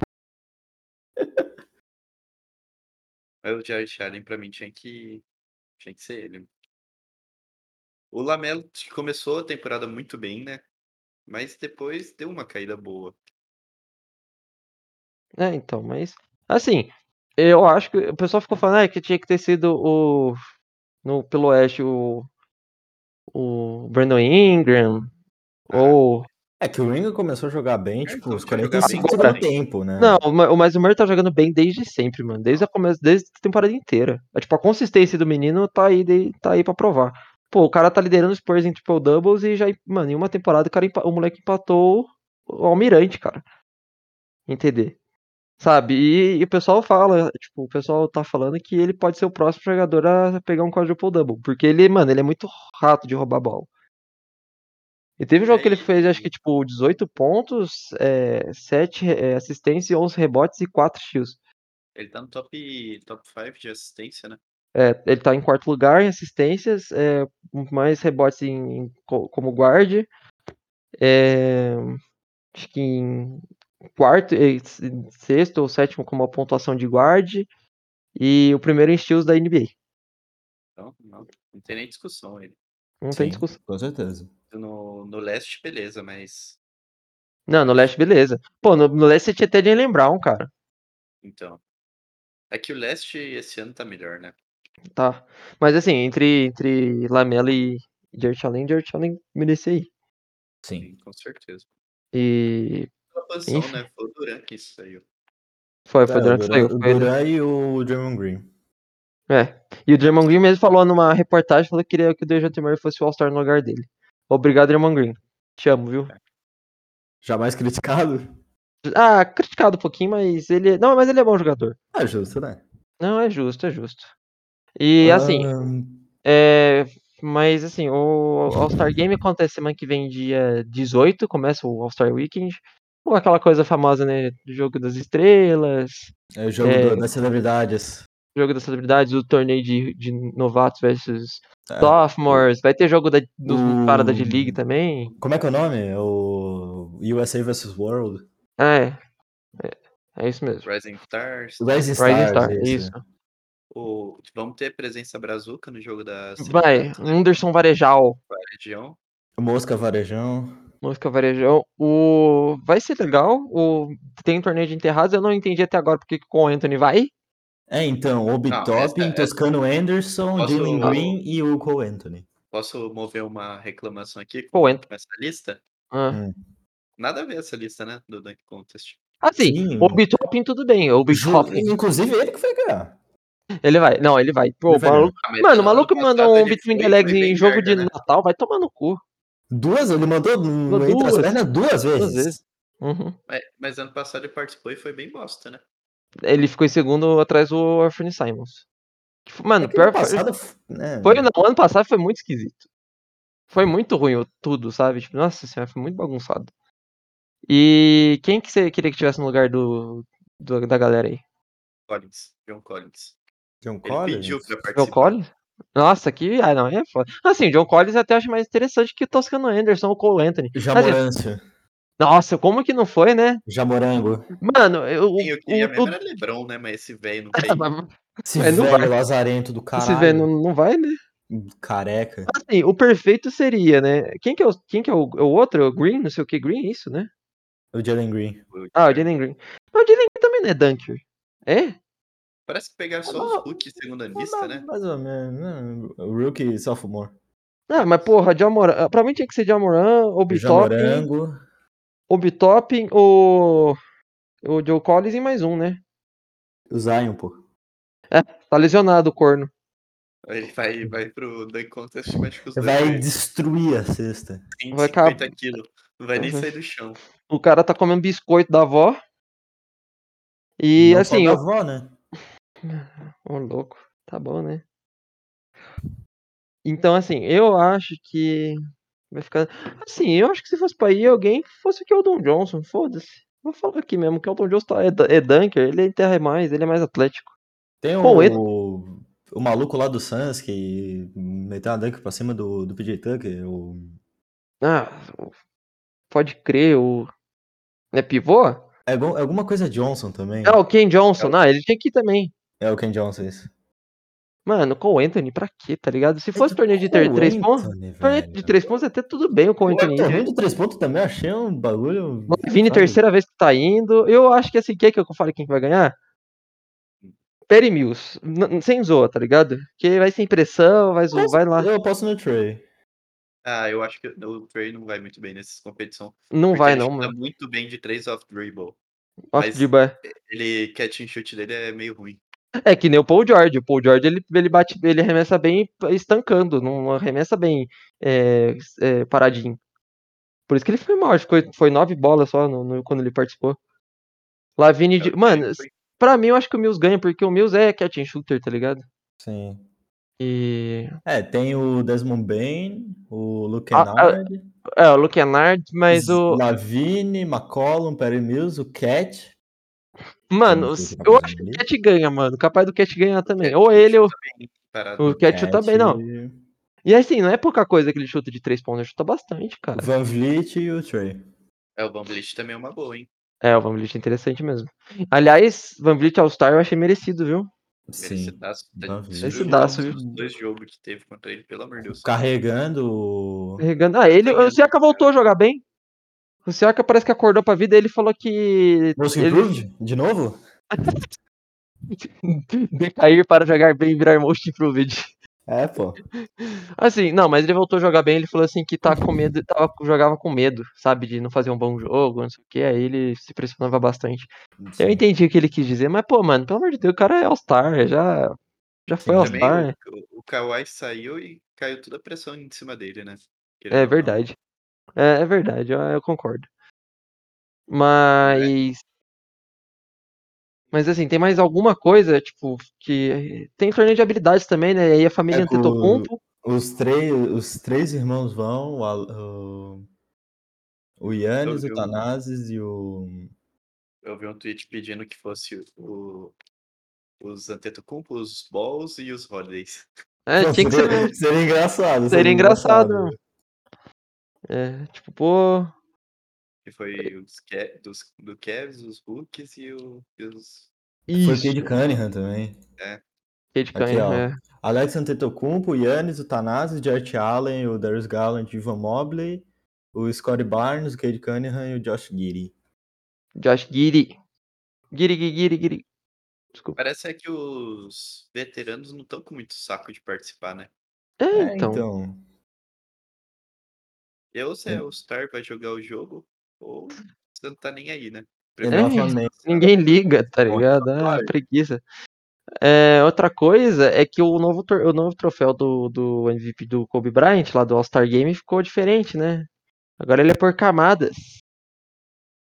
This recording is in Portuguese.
Mas o Jared Allen, pra mim, tinha que, tinha que ser ele. O Lamelo começou a temporada muito bem, né? Mas depois deu uma caída boa. É, então, mas. Assim, eu acho que. O pessoal ficou falando ah, que tinha que ter sido o. No, pelo Oeste, o. O Brandon Ingram. Ah, Ou. É que o Ingram começou a jogar É, bem, tipo, Então, os tinha que jogar 45 bem. segundos Agora. tempo, né? Não, ma- mas o Murray tá jogando bem desde sempre, mano. Desde a começo, desde a temporada inteira. É, tipo, a consistência do menino tá aí, de- tá aí pra provar. Pô, o cara tá liderando os Spurs em triple doubles e já, em- mano, em uma temporada o, cara, empa- o moleque empatou o Almirante, cara. Entender. Sabe? E, e o pessoal fala, tipo, o pessoal tá falando que ele pode ser o próximo jogador a pegar um quadruple double. Porque ele, mano, ele é muito rato de roubar a bola. E teve um jogo que ele É, fez, acho e- que, tipo, 18 pontos, é, 7 re- é, assistências, 11 rebotes e 4 tiros. Ele tá no top, top 5 de assistência, né? É, ele tá em quarto lugar em assistências, é, mais rebotes em, em co- como guard. é, acho que em quarto, eh, s- em sexto ou sétimo com uma pontuação de guard. E o primeiro em steals da NBA. Então, não, não tem nem discussão ele. Não Sim, tem discussão. Com certeza. No, no leste, beleza, mas. Não, no leste, beleza. Pô, no, no leste você tinha até Jalen Brown, cara. Então. É que o leste esse ano tá melhor, né? Tá. Mas assim, entre, entre Lamela e Dirt Allen, Dirt Allen merecia ir. Sim. com certeza. E. Pela posição, Enfim. né? Foi o Duran que isso saiu. Foi, É, foi o durante que saiu. Duran- o foi- Duran e o Draymond Green. É. E o Draymond Green mesmo falou numa reportagem, falou que queria que o DeJounte Murray fosse o All-Star no lugar dele. Obrigado, Draymond Green. Te amo, viu? Jamais criticado? Ah, criticado um pouquinho, mas ele. Não, mas ele é bom jogador. É justo, né? Não, é justo, é justo. E assim, Ah, é. Mas assim, o All-Star Game acontece semana que vem, dia 18, começa o All-Star Weekend. Ou aquela coisa famosa, né? Jogo das estrelas, é o jogo É. do- das celebridades. jogo das celebridades, o torneio de, de novatos versus É. Hum. sophomores. Vai ter jogo da, dos O- parada de league também. Como é que é o nome? O USA vs World? É. É, é isso mesmo. Rising Stars. Rising Rising Stars, Star, esse. isso. O... Vamos ter presença brazuca no jogo da Vai, né? Cinemato, né, Anderson Varejal, da região. Mosca Varejão. música Varejão. O... Vai ser legal. O... Tem um torneio de enterrados. Eu não entendi até agora porque que com o Anthony vai. É, então, Não, Obi-Top, essa- essa- Toscano Anderson, Posso- Jalen Green e o Cole Anthony. Posso mover uma reclamação aqui Com o Anthony. com essa lista? Ah. Hum, Nada a ver essa lista, né? Do Dunk Contest. Assim, Sim. o Obitopin tudo bem. O Ju- Obitopin, Inclusive ele que foi ganhar. ele vai. Não, ele vai. Pô, Ele vai o maluco- Ah, mas Mano, no o maluco ano manda passado é um ele Between foi the e Legs foi em bem jogo de merda, né? Natal. Vai tomar no cu. Duas? Ele mandou no Mandou entre as duas. pernas duas vezes. Duas vezes. Uhum. Mas, mas ano passado ele participou e foi bem bosta, né? Ele ficou em segundo atrás do Anthony Simons. Que foi- Mano, É que pior ano foi- passado, f- né? Foi, não, ano passado foi muito esquisito. Foi muito ruim o tudo, sabe? Tipo, nossa senhora, foi muito bagunçado. E quem que você queria que tivesse no lugar do, do- da galera aí? Collins. John Collins. John Ele Collins? pediu pra um John participar. Collins? Nossa, que. Ah, não, aí é foda. Assim, John Collins eu até acho mais interessante que o Toscano Anderson ou Cole Anthony. Jamorância. Nossa, como que não foi, né? Jamorango. Mano, eu. Sim, eu queria o- mesmo o- era Lebron, né? Mas esse velho não caiu. Esse Mas não velho vai. lazarento do se caralho. vê, não, não vai, né? Careca. Assim, o perfeito seria, né? Quem que é o, quem que é o, é o outro? É O Green? Não sei o que, Green, isso, né? O Jalen Green. Ah, o Jalen Green. Mas o Jalen Green também não é dunker. É? Parece que pegaram só Não, os rookies segunda lista, né? Ah, Mais ou menos. né? O Rookie sophomore. Ah, mas porra, Jamoran. Pra mim tinha que ser Jamoran, O Obitopping, Jamorango. Obitopping, o. O Joe Collins e mais um, né? O Zion, pô. Tá lesionado o corno. Ele vai, vai pro The Contest, mas com os dois Vai vai destruir a cesta. 150 vai acabar. quilos. Não vai nem Uhum. sair do chão. O cara tá comendo biscoito da avó. E Não só assim, da eu- avó, né? Ô, louco. Tá bom, né? Então, assim, eu acho que vai ficar. Assim, eu acho que se fosse pra ir alguém que fosse o Keldon Johnson, foda-se. Vou falar aqui mesmo, o Keldon Johnson tá- é, da- é dunker, ele enterra mais, ele é mais atlético. Tem Pô, ele- o, o maluco lá do Suns que meteu uma dunk pra cima do, do PJ Tucker. O... Ah, o- pode crer, o. É pivô? É algum- alguma coisa Johnson também. Ah, o Ken Johnson, ah, ele tinha que ir também. É o Ken Johnson, isso. Mano, com o Anthony, pra quê, tá ligado? Se É fosse torneio tipo de 3 pontos, torneio de 3 pontos é até tudo bem o Cole Ué, Anthony. ir. né, Torneio de 3 pontos também achei um bagulho. Vini, sabe? terceira vez que tá indo. Eu acho que assim, quer que eu fale quem que vai ganhar? Perry Mills. N- Sem zoa, tá ligado? Porque vai sem pressão, vai, zoar, vai lá. Eu posso no Trey. Ah, eu acho que o Trey não vai muito bem nessas competições. Não porque vai, ele tá não, chuta mano. muito bem de 3 off dribble. Off mas- dribble. Ele, catch and shoot dele é meio ruim. É que nem o Paul George. O Paul George ele, ele bate, ele arremessa bem estancando, não arremessa bem é, é, paradinho. Por isso que ele foi mal, acho que foi, foi nove bolas só no- no- quando ele participou. Lavini. É, o De... Trey Mano, foi- pra mim eu acho que o Mills ganha, porque o Mills é catch and shooter, tá ligado? Sim. E É, tem o Desmond Bain, o Luke Ah, ah, Kennard, É, o Luke Kennard, mas o. Lavine, McCollum, Perry Mills, o Cat. Mano, não sei os- se tá eu fazendo acho que o ali. Cat ganha, mano. Capaz do Cat ganhar também. Cat Ou ele ou chuta bem, parado. o Cat é, chuta bem, não. E assim, não é pouca coisa que ele chuta de três pontos, ele chuta bastante, cara. Van Vliet e o Trey. É, o Van Vliet também é uma boa, hein? É, o Van Vliet é interessante mesmo. Aliás, Van Vliet All-Star eu achei merecido, viu? Sim. Merecidaço. Van Vliet. Merecidaço, tá Os viu? dois jogos que teve contra ele, pelo amor de Deus. Carregando o. Carregando. Ah, ele. O Siaka voltou a jogar bem. O Siaka parece que acordou pra vida e ele falou que. Most ele- Improved? De novo? Decair para jogar bem e virar Most Improved. É, pô. Assim, não, mas ele voltou a jogar bem, ele falou assim que tá com medo, tava, jogava com medo, sabe, de não fazer um bom jogo, não sei o que, aí ele se pressionava bastante. Eu entendi o que ele quis dizer, mas pô, mano, pelo amor de Deus, o cara é All-Star, já, já foi um Sim, Também All-Star, o, o Kawhi saiu e caiu toda a pressão em cima dele, né? Querendo é ou não. verdade. É, é verdade, eu, eu concordo. É. Mas... Mas assim, tem mais alguma coisa, tipo, que... Tem torneio de habilidades também, né, e aí a família É, com- Antetokounmpo, Os três, os três irmãos vão, o, Al- o, o Yannis, Eu vi o um- Tanazes e o. Eu vi um tweet pedindo que fosse o, o- os Antetokounmpo, os Balls e os Holidays. é, tinha que ser... seria, seria engraçado. Seria engraçado. É, tipo, pô... Que É. foi os Ca- dos, do Cavs, os Bucks e, o, e os... Foi Isso, o Cade Cunningham também. Cade Aqui, Cunningham, ó. é. Alex Antetokounmpo, o Yannis, o Tanazes, o Jarrett Allen, o Darius Garland, o Ivan Mobley, o Scottie Barnes, o Cade Cunningham e o Josh Giddy. Josh Giri. Giri, Giri, Giri, Giri. Desculpa. Parece é que os veteranos não estão com muito saco de participar, né? É, É, então. E ou você Sim. Hum. é o Star vai jogar o jogo, ou você não tá nem aí, né? E É, novamente, Ninguém liga, tá Bom, ligado? Ah, claro. preguiça. É, outra coisa é que o novo, tor- o novo troféu do, do MVP do Kobe Bryant, lá do All-Star Game, ficou diferente, né? Agora ele é por camadas.